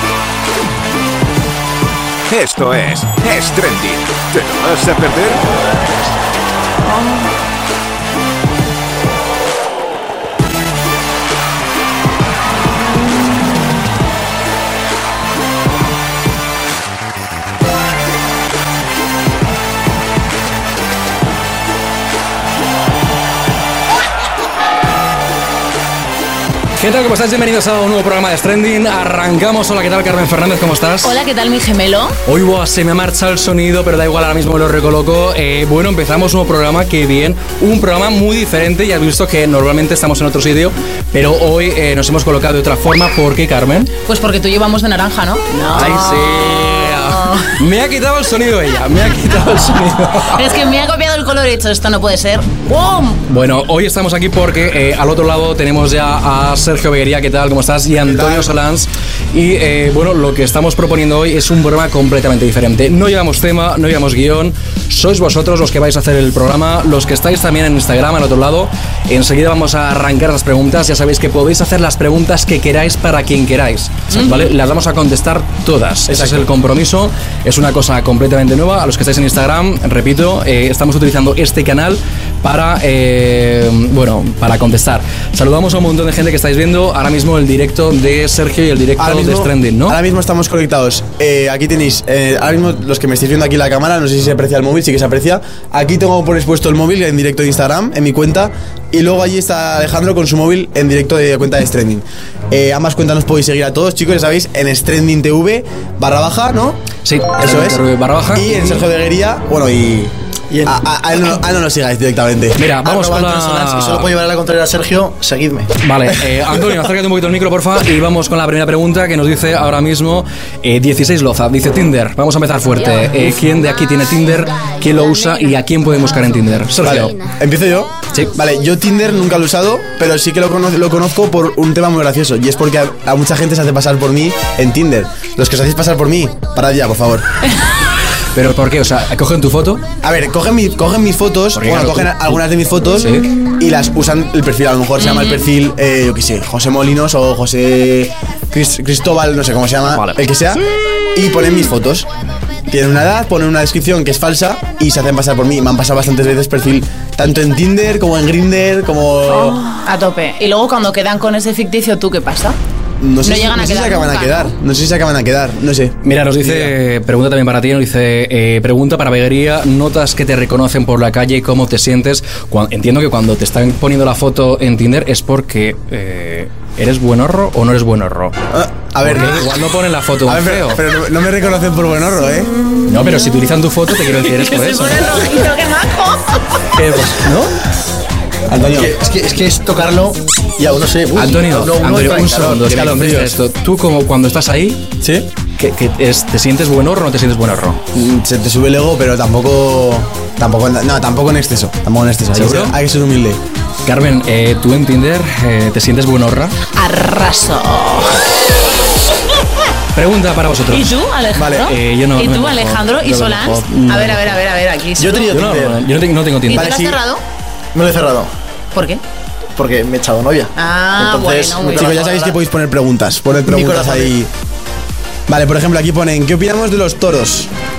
Esto es, es trending. ¿Te lo vas a perder? ¿Qué tal? ¿Cómo estáis? Bienvenidos a un nuevo programa de Stranding. Arrancamos. Hola, ¿qué tal, Carmen Fernández? ¿Cómo estás? Hola, ¿qué tal mi gemelo? Hoy buah, se me marcha el sonido, pero da igual, ahora mismo lo recoloco. Eh, bueno, empezamos un nuevo programa, que bien. Un programa muy diferente, ya has visto que normalmente estamos en otro sitio, pero hoy eh, nos hemos colocado de otra forma. ¿Por qué, Carmen? Pues porque tú llevamos de naranja, ¿no? No. ¡Ay, sí! Ah. Me ha quitado el sonido ella, me ha quitado el sonido. Es que me ha copiado el color y he dicho, esto no puede ser. ¡Bum! Bueno, hoy estamos aquí porque eh, al otro lado tenemos ya a Sergio Beguería, ¿qué tal? ¿Cómo estás? Y Antonio Solans. Y eh, bueno, lo que estamos proponiendo hoy es un programa completamente diferente. No llevamos tema, no llevamos guión. Sois vosotros los que vais a hacer el programa, los que estáis también en Instagram al otro lado. Enseguida vamos a arrancar las preguntas. Ya sabéis que podéis hacer las preguntas que queráis para quien queráis. ¿Vale? Las vamos a contestar todas. Ese es el compromiso. Es una cosa completamente nueva. A los que estáis en Instagram, repito, eh, estamos utilizando este canal para eh, bueno para contestar. Saludamos a un montón de gente que estáis viendo ahora mismo el directo de Sergio y el directo de Stranding, ¿no? ahora mismo estamos conectados. Eh, aquí tenéis, eh, ahora mismo los que me estáis viendo aquí en la cámara, no sé si se aprecia el móvil, sí que se aprecia. Aquí tengo por expuesto el móvil en directo de Instagram, en mi cuenta. Y luego allí está Alejandro con su móvil en directo de cuenta de Stranding. Eh, ambas cuentas nos podéis seguir a todos, chicos, ya sabéis, en Stranding TV, barra baja, ¿no? Sí, Eso es. barra baja. Y en Sergio de Guería, bueno, y. a, a- a él no, a él no lo sigáis directamente. Mira, vamos Arroba con la- Antonio Solans, y solo puedo llevar a la contraria a Sergio, seguidme. Vale, eh, Antonio, acércate un poquito al micro, porfa, y vamos con la primera pregunta que nos dice ahora mismo eh, 16 Loza. Dice Tinder, vamos a empezar fuerte. Eh, ¿Quién de aquí tiene Tinder? ¿Quién lo usa? ¿Y a quién pueden buscar en Tinder? Sergio. Vale, empiezo yo. Sí. Vale, yo Tinder nunca lo he usado, pero sí que lo, cono- lo conozco por un tema muy gracioso. Y es porque a, a mucha gente se hace pasar por mí en Tinder. Los que os hacéis pasar por mí, parad ya, por favor. ¿Pero por qué? O sea, cogen tu foto. A ver, cogen, mi- cogen mis fotos, Porque bueno, claro, cogen tú- a- algunas de mis fotos Sí. y las usan el perfil. A lo mejor se llama el perfil, eh, yo qué sé, José Molinos o José Cris- Cristóbal, no sé cómo se llama, Vale. el que sea, y ponen mis fotos. Tienen una edad, ponen una descripción que es falsa y se hacen pasar por mí. Me han pasado bastantes veces perfil, tanto en Tinder como en Grinder, como. A tope. Y luego cuando quedan con ese ficticio, ¿tú qué pasa? No sé, No si, llegan a no sé si quedar acaban a nunca, quedar. No sé si se acaban a quedar. No sé. Mira, nos dice, pregunta también para ti, nos dice, eh, pregunta para Beguería, notas que te reconocen por la calle, cómo te sientes. Cuan- entiendo que cuando te están poniendo la foto en Tinder es porque eh, eres buenorro o no eres buenorro. Ah, A ver, Porque igual no ponen la foto a un ver feo. pero, pero no- no me reconocen por buen horro, ¿eh? No, pero si utilizan tu foto, te quiero decir, es por eso. el rojito, qué majo. Eh, pues, ¿No? Antonio. Que- Es que, es que es tocarlo y aún no sé. uy, Antonio, no, uno Antonio, entra en un calor, segundo, es que que al hombre fríos. esto. Tú, como cuando estás ahí, ¿Sí? que, que es- ¿te sientes buenorro o no te sientes buenorro? Mm, Se te sube el ego, pero tampoco. Tampoco, no, tampoco en exceso. Tampoco en exceso. Hay que ¿Seguro? ser- Hay que ser humilde. Carmen, eh, ¿tú en Tinder eh, te sientes buenorra? Arraso. Pregunta para ¿Y vosotros. tú, Alejandro? Vale, eh, yo no- ¿Y no me tú, mojo, Alejandro? yo no ¿Y me Solans? mojo, no. A ver, a ver, a ver, a ver, aquí. Yo he tenido Yo no, Tinder. yo no tengo- no tengo ¿Y tú Tinder. lo has sí. cerrado? Me lo he cerrado ¿Por qué? porque me he echado novia. Ah, Entonces, bueno, me bueno. Chicos, ya sabéis corazón que ahora- podéis poner preguntas. Poned preguntas corazón ahí. Vale, por ejemplo, aquí ponen: ¿Qué opinamos de los toros?